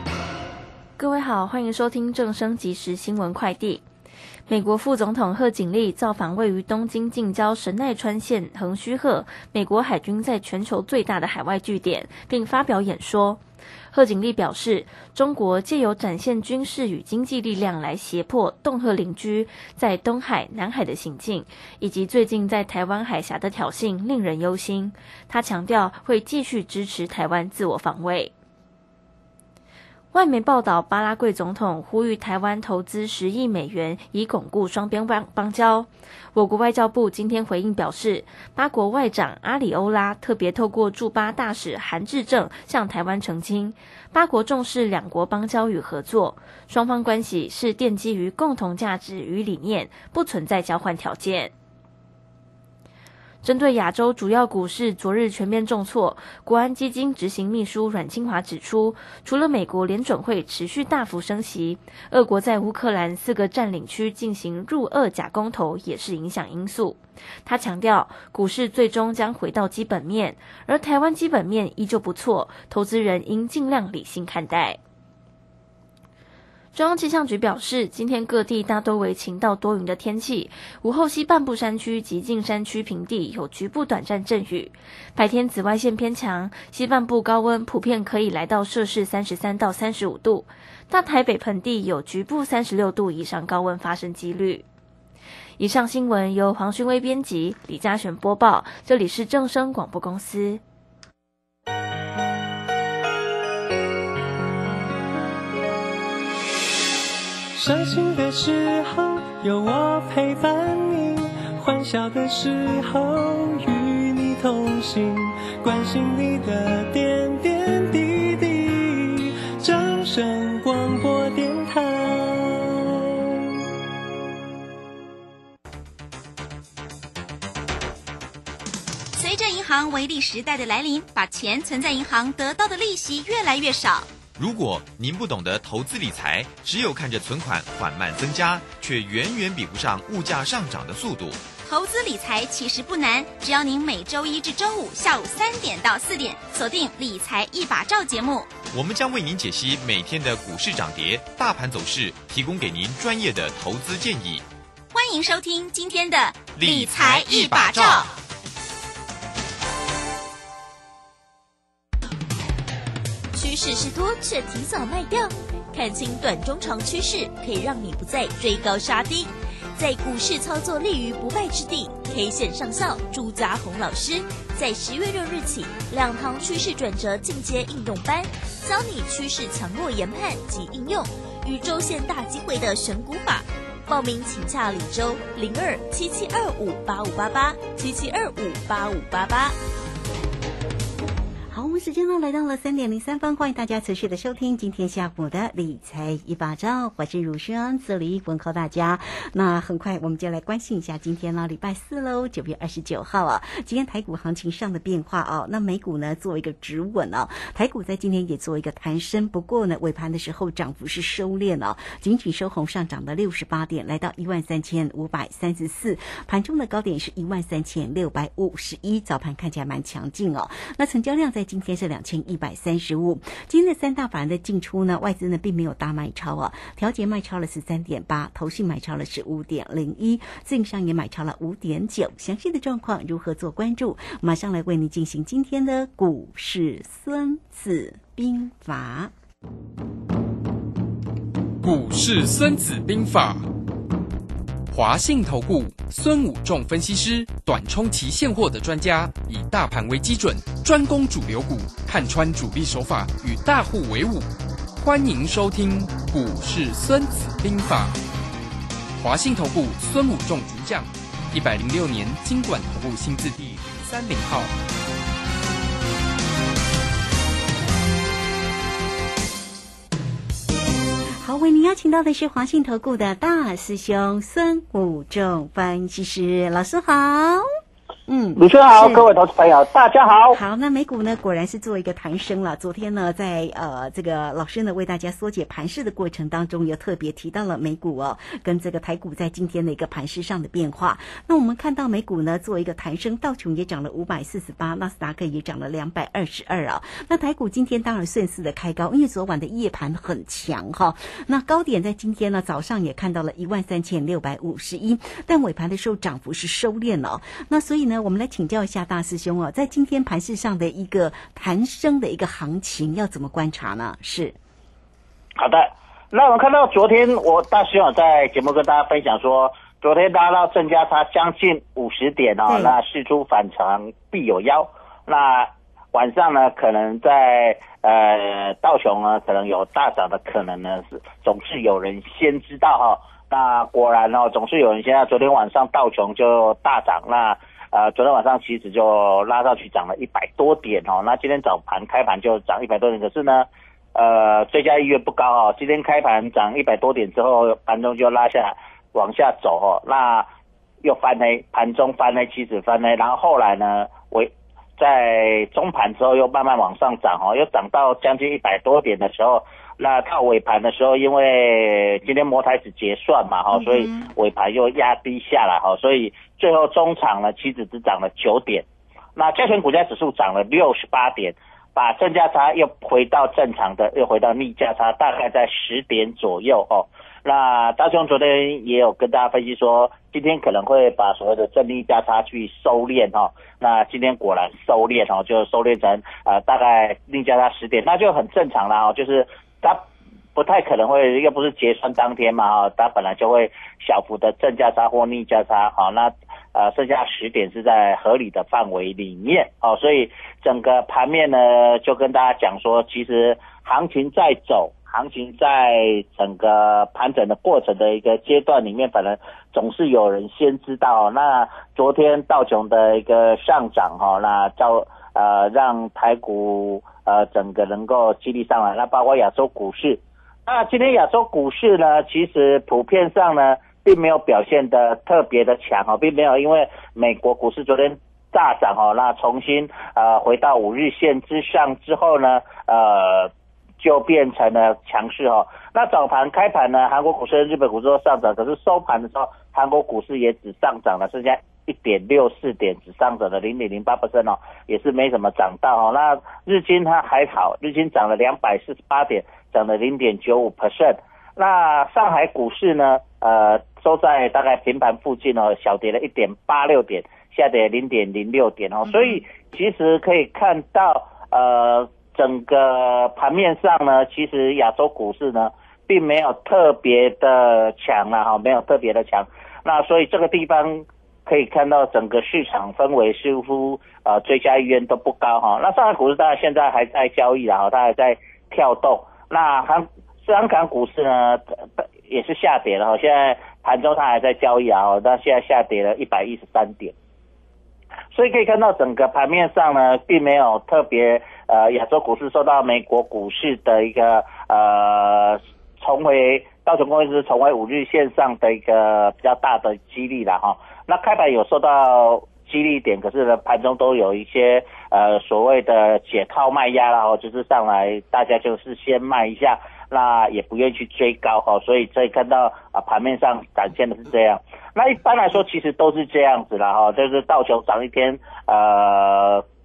各位好，欢迎收听正声即时新闻快递。美国副总统贺锦丽造访位于东京近郊神奈川县横须贺美国海军在全球最大的海外据点，并发表演说。贺锦丽表示，中国借由展现军事与经济力量来胁迫、恫吓邻居在东海、南海的行径，以及最近在台湾海峡的挑衅，令人忧心。他强调会继续支持台湾自我防卫。外媒报道，巴拉圭总统呼吁台湾投资十亿美元，以巩固双边邦邦交。我国外交部今天回应表示，巴国外长阿里欧拉特别透过驻巴大使韩志正向台湾澄清，巴国重视两国邦交与合作，双方关系是奠基于共同价值与理念，不存在交换条件。针对亚洲主要股市昨日全面重挫，国安基金执行秘书阮清华指出，除了美国联准会持续大幅升息，俄国在乌克兰四个占领区进行入俄假公投也是影响因素。他强调，股市最终将回到基本面，而台湾基本面依旧不错，投资人应尽量理性看待。中央气象局表示，今天各地大多为晴到多云的天气，午后西半部山区及近山区平地有局部短暂阵雨。白天紫外线偏强，西半部高温普遍可以来到摄氏三十三到三十五度，大台北盆地有局部三十六度以上高温发生几率。以上新闻由黄勋威编辑，李嘉璇播报，这里是正声广播公司。伤心的时候有我陪伴你，欢笑的时候与你同行，关心你的点点滴滴。掌声广播电台。随着银行微利时代的来临，把钱存在银行得到的利息越来越少。如果您不懂得投资理财，只有看着存款缓慢增加，却远远比不上物价上涨的速度。投资理财其实不难，只要您每周一至周五下午三点到四点锁定《理财一把照》节目，我们将为您解析每天的股市涨跌、大盘走势，提供给您专业的投资建议。欢迎收听今天的《理财一把照》。趋势是多，却提早卖掉。看清短中长趋势，可以让你不再追高杀低，在股市操作立于不败之地。K 线上校朱家红老师在十月六日起，两堂趋势转折进阶应用班，教你趋势强弱研判及应用与周线大机会的选股法。报名请洽李周零二七七二五八五八八七七二五八五八八。时间呢来到了三点零三分，欢迎大家持续的收听今天下午的理财一把照，我是如轩，这里问候大家。那很快我们就来关心一下今天呢礼拜四喽，九月二十九号啊，今天台股行情上的变化哦。那美股呢做一个止稳哦，台股在今天也做一个弹升，不过呢尾盘的时候涨幅是收敛哦，仅仅收红上涨了六十八点，来到一万三千五百三十四，盘中的高点是一万三千六百五十一，早盘看起来蛮强劲哦。那成交量在今天是两千一百三十五。今天的三大法人的进出呢，外资呢并没有大卖超啊，调节卖超了十三点八，投信买超了十五点零一，自营商也买超了五点九。详细的状况如何做关注？马上来为你进行今天的股市孙子兵法。股市孙子兵法。华信投顾孙武仲分析师，短冲期现货的专家，以大盘为基准，专攻主流股，看穿主力手法，与大户为伍。欢迎收听股市孙子兵法。华信投顾孙武仲主讲，一百零六年经管投顾新字第零三零号。为您邀请到的是华信投顾的大师兄孙武仲分析师，老师好。嗯，主持人好，各位投资朋友，大家好。好，那美股呢，果然是做一个弹升了。昨天呢，在呃这个老师呢为大家缩解盘势的过程当中，又特别提到了美股哦，跟这个台股在今天的一个盘势上的变化。那我们看到美股呢做一个弹升，道琼也涨了五百四十八，纳斯达克也涨了两百二十二啊。那台股今天当然顺势的开高，因为昨晚的夜盘很强哈。那高点在今天呢早上也看到了一万三千六百五十一，但尾盘的时候涨幅是收敛了哦。那所以呢，我们来请教一下大师兄哦，在今天盘市上的一个盘升的一个行情，要怎么观察呢？是，好的，那我们看到昨天我大师兄在节目跟大家分享说，昨天拉到正价差将近五十点哦，那事出反常必有妖。那晚上呢，可能在呃道琼呢，可能有大涨的可能呢，是总是有人先知道哈、那果然哦，总是有人先在昨天晚上道琼就大涨，那呃昨天晚上期指就拉上去涨了一百多点哦，那今天早盘开盘就涨一百多点，可是呢。呃，追加意愿不高哦。今天开盘涨一百多点之后，盘中就拉下往下走哦，那又翻黑，盘中翻黑，期指翻黑，然后后来呢，我在中盘之后又慢慢往上涨哦，又涨到将近一百多点的时候，那到尾盘的时候，因为今天摩台指结算嘛哈、嗯所以尾盘又压低下来哈、所以最后中场呢，期指只涨了九点，那加权股价指数涨了六十八点。把正价差又回到正常的，又回到逆价差，大概在十点左右哦。那大雄昨天也有跟大家分析说，今天可能会把所谓的正逆价差去收敛哦。那今天果然收敛哦，就收敛成呃大概逆价差十点，那就很正常啦哦，就是它不太可能会，又不是结算当天嘛哈，它本来就会小幅的正价差或逆价差，好那。呃，剩下十点是在合理的范围里面哦，所以整个盘面呢，就跟大家讲说，其实行情在走，行情在整个盘整的过程的一个阶段里面，反正总是有人先知道。那昨天道琼的一个上涨哈、那照呃让台股呃整个能够激励上来，那包括亚洲股市。那今天亚洲股市呢，其实普遍上呢。并没有表现的特别的强哦，并没有因为美国股市昨天大涨哦，那重新呃回到五日线之上之后呢，呃就变成了强势哦。那早盘开盘呢，韩国股市日本股市都上涨，可是收盘的时候，韩国股市也只上涨了，剩下一点六四点，只上涨了零点零八 percent 哦，也是没怎么涨到哦。那日经它还好，日经涨了两百四十八点，涨了零点九五 percent。那上海股市呢？呃，收在大概平盘附近哦，小跌了一点八六点，下跌零点零六点哦。所以其实可以看到，呃，整个盘面上呢，其实亚洲股市呢，并没有特别的强了哈，没有特别的强。那所以这个地方可以看到，整个市场氛围似乎呃追加意愿都不高哈。那上海股市当然现在还在交易然后它还在跳动。那韩香港股市呢，也是下跌了哈，现在盘中它还在交易啊，那现在下跌了一百一十三点，所以可以看到整个盘面上呢，并没有特别呃亚洲股市受到美国股市的一个呃重回道琼工业指数重回五日线上的一个比较大的激励了哈。那开盘有受到激励点，可是呢盘中都有一些呃所谓的解套卖压然后就是上来大家就是先卖一下。那也不愿意去追高哈，所以可以看到啊盘面上展现的是这样。那一般来说其实都是这样子啦哈，就是道琼涨一天，呃，